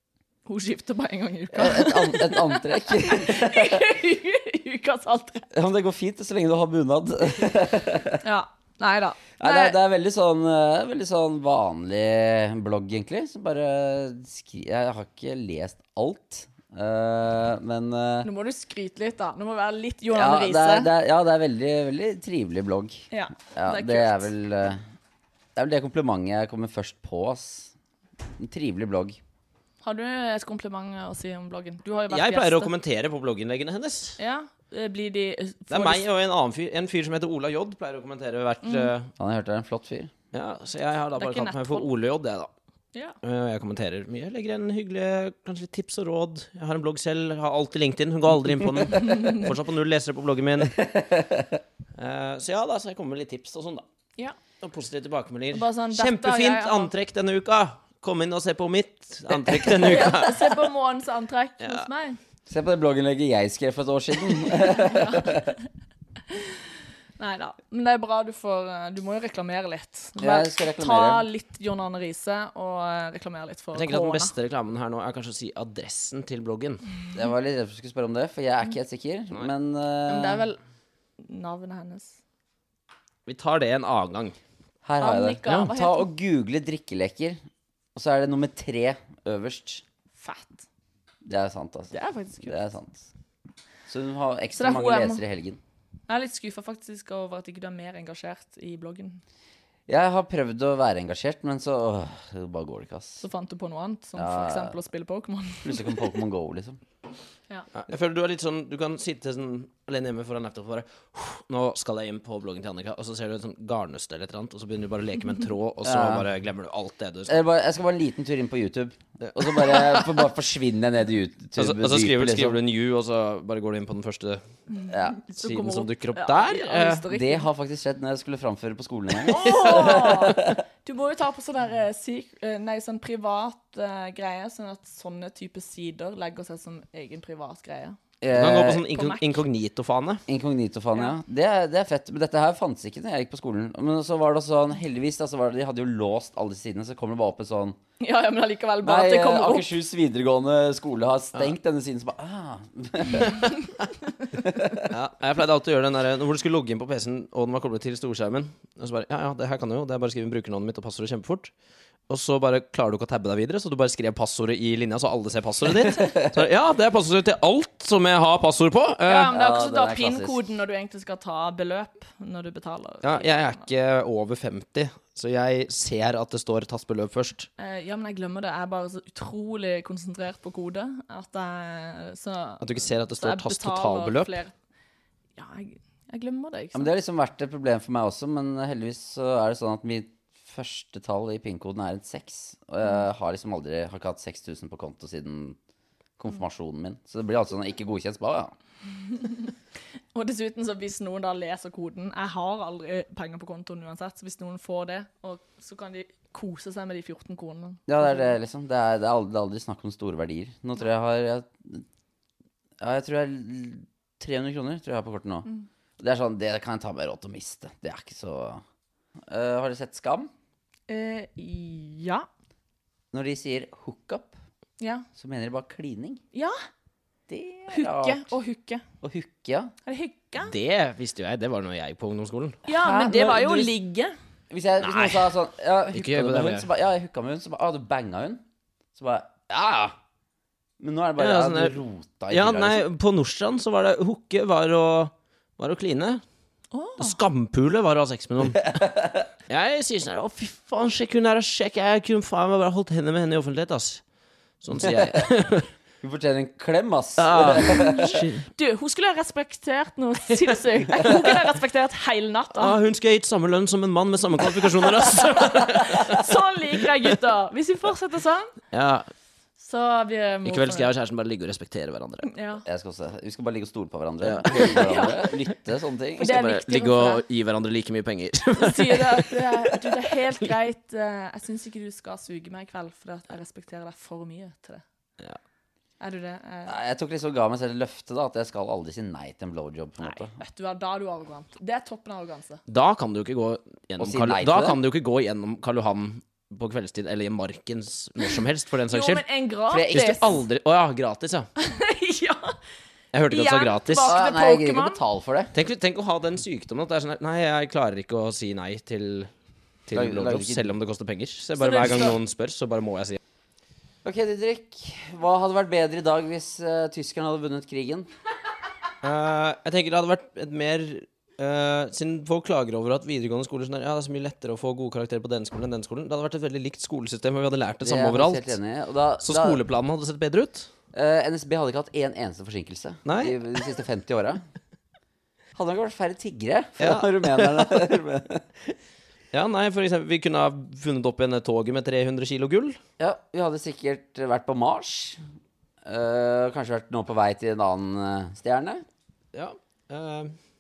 Hun skifter bare en gang i uka. et, an et antrekk. Ukas altre. ja, men det går fint så lenge du har bunad. Nei, Ja. Nei da. det, er, det er veldig sånn, eh, veldig sånn vanlig blogg, egentlig. Som bare skri Jeg har ikke lest alt. eh, men eh, Nå må du skryte litt, da. Nå må du være litt Jon ja, Arne det er, Riise. det er, ja, det er veldig, veldig trivelig blogg. Ja, det Ja, er det er kult. vel eh, Det er vel det komplimentet jeg kommer først på, ass. En trivelig blogg. Har du et kompliment å si om bloggen? Du har jo vært Jeg pleier å gjest. kommentere på blogginnleggene hennes. Ja. eh, Blir de Det er meg og en annen fyr, en fyr som heter Ola J, pleier å kommentere hvert eh, Han jeg hørte er en flott fyr. Ja, så jeg har Mm. Det da er bare ikke kalt meg for nettroll. Ole J, jeg, da. Ja. Eh, Jeg kommenterer mye. Jeg legger igjen hyggelige kanskje litt tips og råd. Jeg har en blogg selv. Har alltid LinkedIn. Hun går aldri inn på den. Fortsatt på null lesere på bloggen min. Eh, Så ja da, så jeg kommer med litt tips og sånn, da. ja. Og positive tilbakemeldinger. Bare sånn, dette har Kjempefint jeg- antrekk denne uka! Kom inn og se på mitt antrekk denne uka. Se på månens antrekk hos meg. Se på det blogginnlegget jeg skrev for et år siden. Nei da. Men det er bra du får eh, Du må jo reklamere litt. Ja, jeg skal reklamere. Ta litt John Arne Riise og eh, reklamere litt for Jeg tenker at Den korona. beste reklamen her nå er kanskje å si adressen til bloggen. Jeg var litt redd for at du skulle spørre om det, for jeg er ikke helt sikker. Men, eh, Men det er vel navnet hennes. Vi tar det en annen gang. her har jeg det. Annika, hva Ta heter og google drikkeleker, og så er det nummer tre øverst. Fett. Det er sant, altså. Det er faktisk Det kult. er sant. Så hun har Så det ekstra er mange HM. lesere i helgen. Jeg er litt skuffa faktisk over at ikke du er mer engasjert i bloggen. Jeg har prøvd å være engasjert, men så åh, det bare går det ikke, ass. Så fant du på noe annet, som Ja, ja. f.eks. å spille Pokémon. Plutselig kom Pokémon Go, liksom. Ja, Jeg føler Du er litt sånn Du kan sitte sånn alene hjemme foran laptop og bare «Huff, Nå skal jeg inn på bloggen til Annika, og så ser du et sånn garnnøste eller et eller annet, og så begynner du bare å leke med en tråd, og så Ja. bare glemmer du alt det du skal Jeg, bare, jeg skal bare en liten tur inn på YouTube, og så bare, for bare forsvinner jeg ned i YouTube. Og så, og så skriver, liksom. dypet, liksom. skriver du en U, og så bare går du inn på den første Ja. Så siden kommer som opp- dukker opp Ja, der. ja, Eh, historikk. Det har faktisk skjedd når jeg skulle framføre på skolen en gang. Åh! Du må jo ta på sånn der, eh, sik- eh, nei, sånn privat eh, greie, sånn at sånne type sider legger seg som egen privat greie. Du kan gå på Eh, sånn På Mac. inkog- inkognito-fane. Inkognito-fan, ja. Det, er- det er fett. Men dette her fantes ikke når jeg gikk på skolen. Men så var det sånn, heldigvis, da, så var det, de hadde jo låst alle sidene, så kommer det bare opp en sånn Ja, ja, men allikevel, bare Nei, at det eh, kommer opp. Akershus videregående skole har stengt denne siden, så bare ah. Ja, jeg pleide alltid å gjøre den der Når du skulle logge inn på PC-en, og den var koblet til storskjermen Og så bare Ja, ja, det her kan jeg jo. Det er bare å skrive inn brukernavnet mitt og passordet kjempefort. Og så bare klarer du ikke å tabbe deg videre, så du bare skrev passordet i linja, så alle ser passordet ditt. Så, ja, det er passordet til alt som jeg har passord på. Eh, Ja, men det er Ja, også den da er klassisk. PIN-koden når du egentlig skal ta beløp når du betaler. ja, jeg er ikke over 50, så jeg ser at det står tatt beløp først. Eh, Ja, men jeg glemmer det. Jeg er bare så utrolig konsentrert på kode at jeg så, At du ikke ser at det så jeg står tatt betaler totalbeløp. flere- Ja, jeg, jeg glemmer det, ikke Ja, men sant. det har liksom vært et problem for meg også, men heldigvis så er det sånn at mitt første tall i PIN-koden er en 6. Og Mm. jeg har liksom aldri har ikke hatt 6000 på konto siden konfirmasjonen min. Så det blir altså sånn ikke godkjent. så Bare, ja. Og dessuten, så hvis noen da leser koden Jeg har aldri penger på kontoen uansett, så hvis noen får det, og så kan de kose seg med de 14 kronene. ja, det er det, liksom. Det er, det er aldri, det er aldri snakk om store verdier. Nå tror jeg jeg har jeg, Ja, jeg tror jeg 300 kroner tror jeg har på kortet nå. Mm. Og Det er sånn, det kan jeg ta meg råd til å miste. Det er ikke så Eh, Har dere sett Skam? Eh, ja. Når de sier hookup, Ja. så mener de bare klining. ja. Det er Hooke rart. og hooke. Og hooke, ja. Er det hooke? Det visste jo jeg. Det var når jeg gikk på ungdomsskolen. Ja, Hæ? men det var Nå- jo du- ligge. Hvis, jeg, hvis noen sa sånn ja, Ikke hooka gjør på du med det, hun, jeg. så bare, Ja, jeg hooka med hun. Så bare Ja, du banga hun? Så bare Ja, ja. Men nå er det bare Ja, Ja, sånn der- du rota i Ja, fylla, nei, liksom. på Nordstrand så var det hooke var å, var å kline. Og Skampule var å ha sex med noen. Jeg sier sånn her, Å, fy faen, sjekk hun her, sjekk. Jeg kunne faen meg bare holdt henne med henne i offentlighet, ass. Sånn sier jeg. Hun fortjener en klem, ass. Ah, shit. Du, hun skulle ha respektert noe sinnssykt. Hun kunne ha respektert hele natta. ah, hun skulle ha gitt samme lønn som en mann med samme kvalifikasjoner, ass. Sånn liker jeg gutter. Hvis vi fortsetter sånn, Ja, så blir jeg I kveld skal jeg og kjæresten bare ligge og respektere hverandre. Ja. Jeg skal også Vi skal bare ligge og stole på hverandre. høre på hverandre Lytte, sånne ting. For det- er Skal bare viktig ligge for og gi hverandre like mye penger. Hun sier det at det er, du, det er helt greit. eh, Jeg syns ikke du skal suge meg i kveld, for jeg respekterer deg for mye til det. Ja. Er du det? Eh, Nei, Jeg tok liksom ga meg selv et løfte, da, at jeg skal aldri si nei til en blowjob. på en måte Vet du hva, da er du arrogant. Det er toppen av arroganse. Da kan du ikke gå gjennom, Og si Karl, nei til da det. kan du ikke gå gjennom Karl Johan på kveldstid, eller i Markens når som helst, for den Jo, saks skyld. men en Hvis gratis! du aldri Å ja, gratis, ja. ja. Jeg hørte ikke at det var Igjen, gratis. tilbake. ah, til Nei, jeg gidder ikke Pokémon. å betale for det. Tenk, tenk å ha den sykdommen at det er sånn her, Nei, jeg klarer ikke å si nei til til Lager- lager blowjobs, ikke- selv om det koster penger. Så jeg bare det er Hver gang så- noen spør, så bare må jeg si Ok, Didrik. Hva hadde vært bedre i dag hvis eh, tyskerne hadde vunnet krigen? Eh, Jeg tenker det hadde vært et mer eh, Siden folk klager over at videregående skoler sånn der, Ja, det er så mye lettere å få gode karakterer på denne skolen enn den skolen. Det hadde vært et veldig likt skolesystem, og vi hadde lært det Jeg samme er faktisk overalt. helt enig i. Og da- Så da- skoleplanen hadde sett bedre ut. Eh, NSB hadde ikke hatt én eneste forsinkelse Nei. i de siste 50 åra. Hadde nok vært færre tiggere fra Ja. rumenerne. Ja, nei, for eksempel, vi kunne ha funnet opp igjen det toget med 300 kilo gull. ja, vi hadde sikkert vært på Mars. Eh, kanskje vært nå på vei til en annen eh, stjerne. Ja. eh,